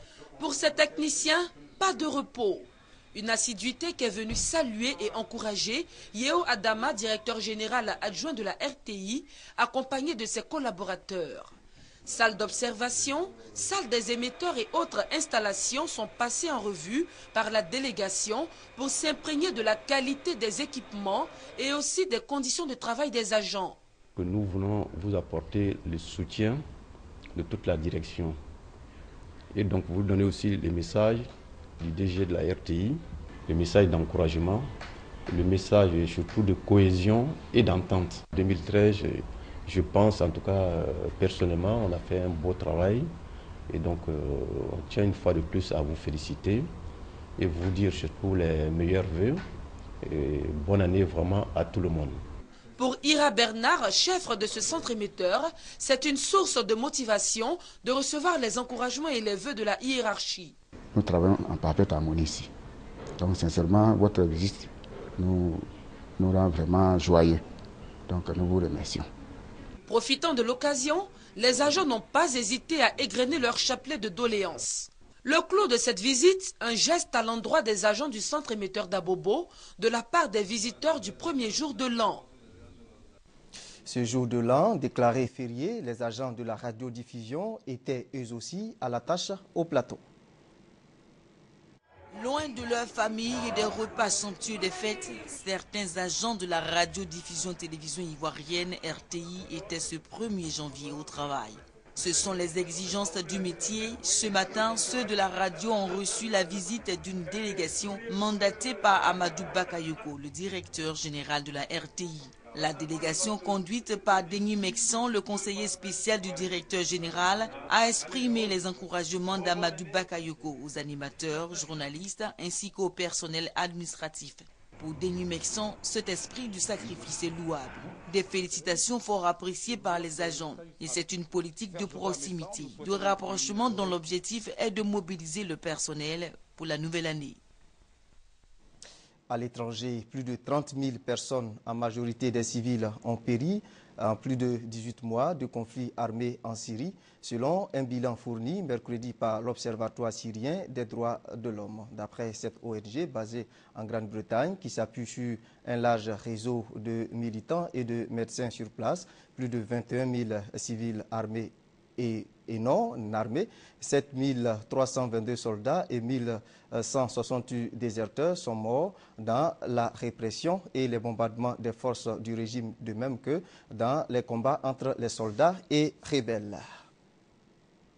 Pour ces techniciens, pas de repos. Une assiduité qui est venue saluer et encourager Yeo Adama, directeur général adjoint de la RTI, accompagné de ses collaborateurs. Salles d'observation, salles des émetteurs et autres installations sont passées en revue par la délégation pour s'imprégner de la qualité des équipements et aussi des conditions de travail des agents. Nous voulons vous apporter le soutien de toute la direction et donc vous donner aussi les messages du DG de la RTI, les messages d'encouragement, le message surtout de cohésion et d'entente. 2013, je pense, en tout cas, euh, personnellement, on a fait un beau travail. Et donc, euh, on tient une fois de plus à vous féliciter et vous dire surtout les meilleurs voeux. Et bonne année vraiment à tout le monde. Pour Ira Bernard, chef de ce centre émetteur, c'est une source de motivation de recevoir les encouragements et les vœux de la hiérarchie. Nous travaillons en parfaite harmonie ici. Donc, sincèrement, votre visite nous, nous rend vraiment joyeux. Donc, nous vous remercions. Profitant de l'occasion, les agents n'ont pas hésité à égrener leur chapelet de doléances. Le clou de cette visite, un geste à l'endroit des agents du centre émetteur d'Abobo de la part des visiteurs du premier jour de l'an. Ce jour de l'an, déclaré férié, les agents de la radiodiffusion étaient eux aussi à la tâche au plateau. Loin de leur famille et des repas somptueux des fêtes, certains agents de la radiodiffusion télévision ivoirienne RTI étaient ce 1er janvier au travail. Ce sont les exigences du métier. Ce matin, ceux de la radio ont reçu la visite d'une délégation mandatée par Amadou Bakayoko, le directeur général de la RTI. La délégation conduite par Denis Mexan, le conseiller spécial du directeur général, a exprimé les encouragements d'Amadou Bakayoko aux animateurs, journalistes ainsi qu'au personnel administratif. Pour Denis Mexan, cet esprit du sacrifice est louable. Des félicitations fort appréciées par les agents. Et c'est une politique de proximité, de rapprochement dont l'objectif est de mobiliser le personnel pour la nouvelle année. À l'étranger, plus de 30 000 personnes, en majorité des civils, ont péri en plus de 18 mois de conflit armé en Syrie, selon un bilan fourni mercredi par l'Observatoire syrien des droits de l'homme. D'après cette ONG basée en Grande-Bretagne, qui s'appuie sur un large réseau de militants et de médecins sur place, plus de 21 000 civils armés et, non armés, 7 322 soldats et 1168 déserteurs sont morts dans la répression et les bombardements des forces du régime, de même que dans les combats entre les soldats et rebelles.